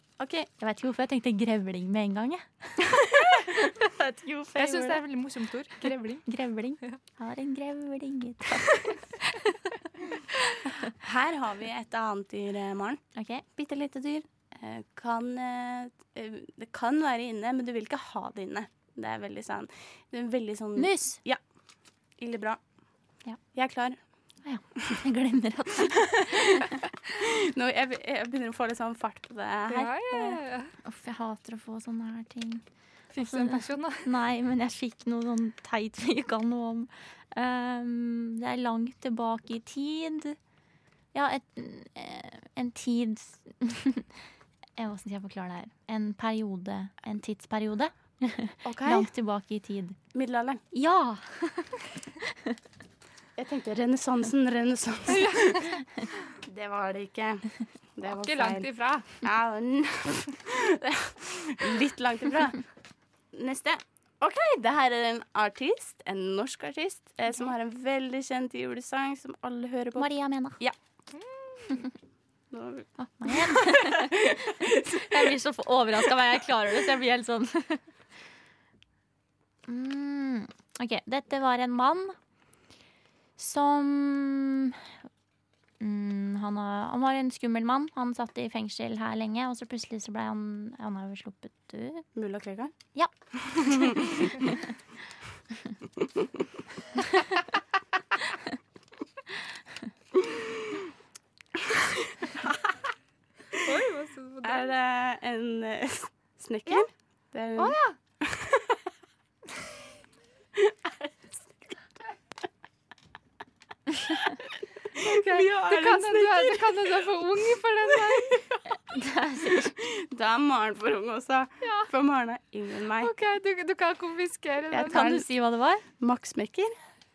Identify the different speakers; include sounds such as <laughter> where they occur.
Speaker 1: OK.
Speaker 2: Jeg vet ikke hvorfor jeg tenkte grevling med en gang. Jeg, <laughs> jeg
Speaker 3: Jeg syns det er et veldig morsomt ord. <laughs> Grevling.
Speaker 2: Grevling. Har en grevling i <laughs>
Speaker 1: Her har vi et annet dyr, eh, Maren.
Speaker 2: Okay.
Speaker 1: Bitte lite dyr. Eh, Kan, eh, det kan være inne, men du vil ikke ha det inne. Det er veldig sånn, det er veldig sånn
Speaker 2: Mus.
Speaker 1: Ille bra.
Speaker 2: Ja.
Speaker 1: Jeg er klar. <laughs>
Speaker 2: Jeg glemmer at <laughs>
Speaker 1: Nå, jeg, jeg begynner å få litt sånn fart på det her.
Speaker 3: Ja, ja, ja.
Speaker 2: Uff, jeg hater å få sånne her ting.
Speaker 3: Fikk du en person, da?
Speaker 2: Nei, men jeg fikk noe sånn teit vi kan noe om. Ehm, det er langt tilbake i tid. Ja, et, eh, en tid Hvordan <laughs> skal jeg forklare det her? En periode. En tidsperiode. <laughs>
Speaker 1: Okay.
Speaker 2: Langt tilbake i tid.
Speaker 1: Middelalderen.
Speaker 2: Ja! <laughs>
Speaker 1: Jeg tenkte renessansen, renessansen. det var det ikke. Det var
Speaker 3: Ikke langt ifra.
Speaker 1: Ja, litt langt ifra. Neste. OK, det her er en artist, en norsk artist, eh, som har en veldig kjent julesang som alle hører på.
Speaker 2: Maria Mena. <laughs>
Speaker 1: Nå-
Speaker 2: Å, nei. <laughs> jeg blir så overraska hver jeg klarer det, så jeg blir helt sånn <laughs> mm, OK. Dette var en mann som Mm, han, han, var en skummel mann. Han satt i fengsel her lenge, og så plutselig så ble han Han har jo sluppet ut.
Speaker 1: Mulla Krekar?
Speaker 2: Ja.
Speaker 3: Oi, hva så på
Speaker 1: Er det en uh, <laughs> snekker? Ja. Det er en... Å ja. <laughs> <laughs>
Speaker 3: er det snekker? Hende du er- det kan hende du er for ung for den der. <laughs>
Speaker 1: Da er Maren for ung også. For Maren er yngre enn meg.
Speaker 3: OK, du, du kan konfiskere den.
Speaker 2: Kan du si hva det var?
Speaker 1: Max Mekker.